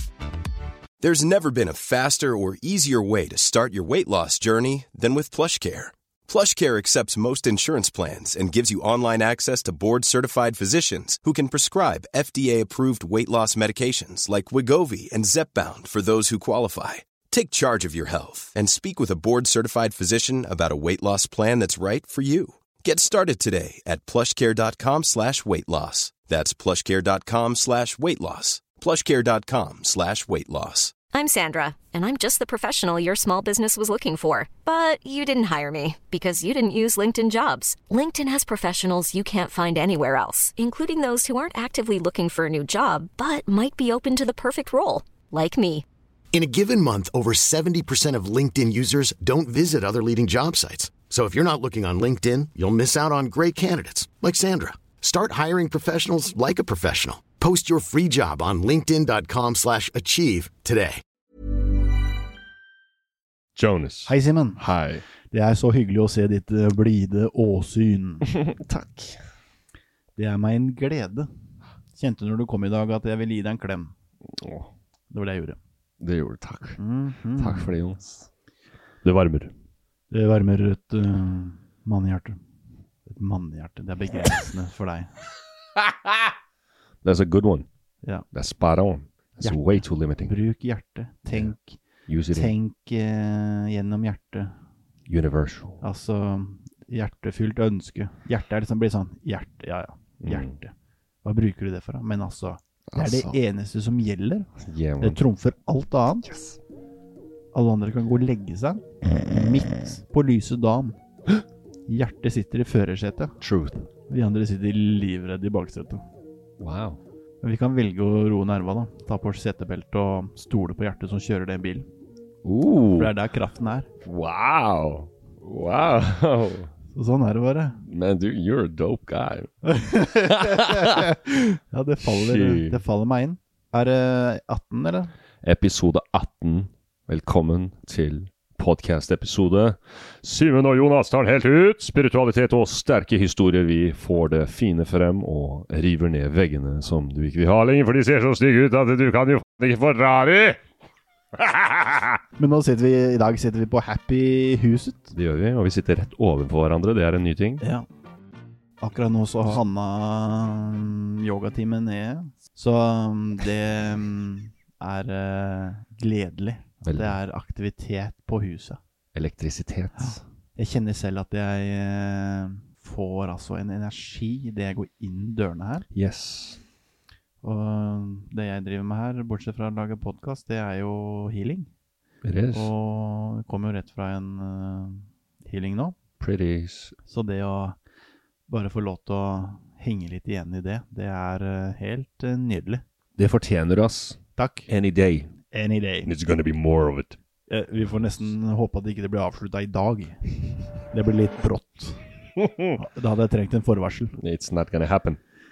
There's never been a faster or easier way to start your weight loss journey than with PlushCare. PlushCare accepts most insurance plans and gives you online access to board-certified physicians who can prescribe FDA-approved weight loss medications like Wigovi and Zepbound for those who qualify. Take charge of your health and speak with a board-certified physician about a weight loss plan that's right for you. Get started today at plushcare.com slash weight loss. That's plushcare.com slash weight loss. plushcare.com slash weight loss. I'm Sandra, and I'm just the professional your small business was looking for. But you didn't hire me because you didn't use LinkedIn jobs. LinkedIn has professionals you can't find anywhere else, including those who aren't actively looking for a new job but might be open to the perfect role, like me. In a given month, over 70% of LinkedIn users don't visit other leading job sites. So if you're not looking on LinkedIn, you'll miss out on great candidates like Sandra. Start hiring professionals like a professional. Post your free job on linkedin.com/achieve slash achieve today. Jonas. Hei, Simen. Hei. Det er så hyggelig å se ditt eh, blide åsyn. Takk. Det er meg en glede. Kjente når du kom i dag at jeg ville gi deg en klem. Åh, Det var det jeg gjorde. det gjorde du. Takk. Takk for det, Jonas. Det varmer. Det varmer et eh, mannehjerte. Et mannehjerte. Det er begrensende for deg. That's a good one. Ja. That's spot on. That's Hjerte. way too limiting. Bruk hjertet. Tenk, Use it in tenk eh, gjennom hjertet. universal. Altså hjertefylt ønske. Hjertet er liksom blir sånn Hjerte, ja ja. Hjerte. Hva bruker du det for, da? Men altså, det er Altså. det eneste som gjelder. Yeah, Det man. trumfer alt annet. Alle andre kan gå og legge seg. Midt på lyse dagen. Hjertet sitter i førersetet. Truth. Vi andre sitter livredde i baksetet. Wow. Men vi kan velge å roe nerva, da. Ta på oss setebelte og stole på hjertet som kjører den bilen. For det Ooh. er der kraften er. Wow. Wow. Så sånn er det bare. Man, dude, you're a dope guy. Ja, det faller, Shit. det faller meg inn. Er det 18, eller? Episode 18. Velkommen til podcast-episode. Simen og Jonas tar den helt ut. Spiritualitet og sterke historier. Vi får det fine frem og river ned veggene som du ikke vil ha lenger, for de ser så stygge ut at du kan jo faen ikke Ferrari! Men nå sitter vi, i dag sitter vi på Happy-huset. Det gjør vi, og vi sitter rett overfor hverandre. Det er en ny ting. Ja. Akkurat nå så har Hanna mm, yogatime nede. Så mm, det mm, er eh, gledelig. At Veldig. det er aktivitet på huset. Elektrisitet. Jeg kjenner selv at jeg eh, får altså en energi idet jeg går inn dørene her. Yes. Og mm, det jeg driver med her, bortsett fra å lage podkast, det er jo healing. It is Og det kommer jo rett fra en eh, healing nå. pretty s- Så det å bare få lov til å henge litt igjen i det, det er eh, helt eh, nydelig. Det fortjener du, ass. Takk. Any day. Any day. And it's gonna be more of it. Eh, vi får nesten håpe at ikke det blir avslutta i dag. Det blir litt brått. Da hadde jeg trengt en forvarsel. It's not gonna happen.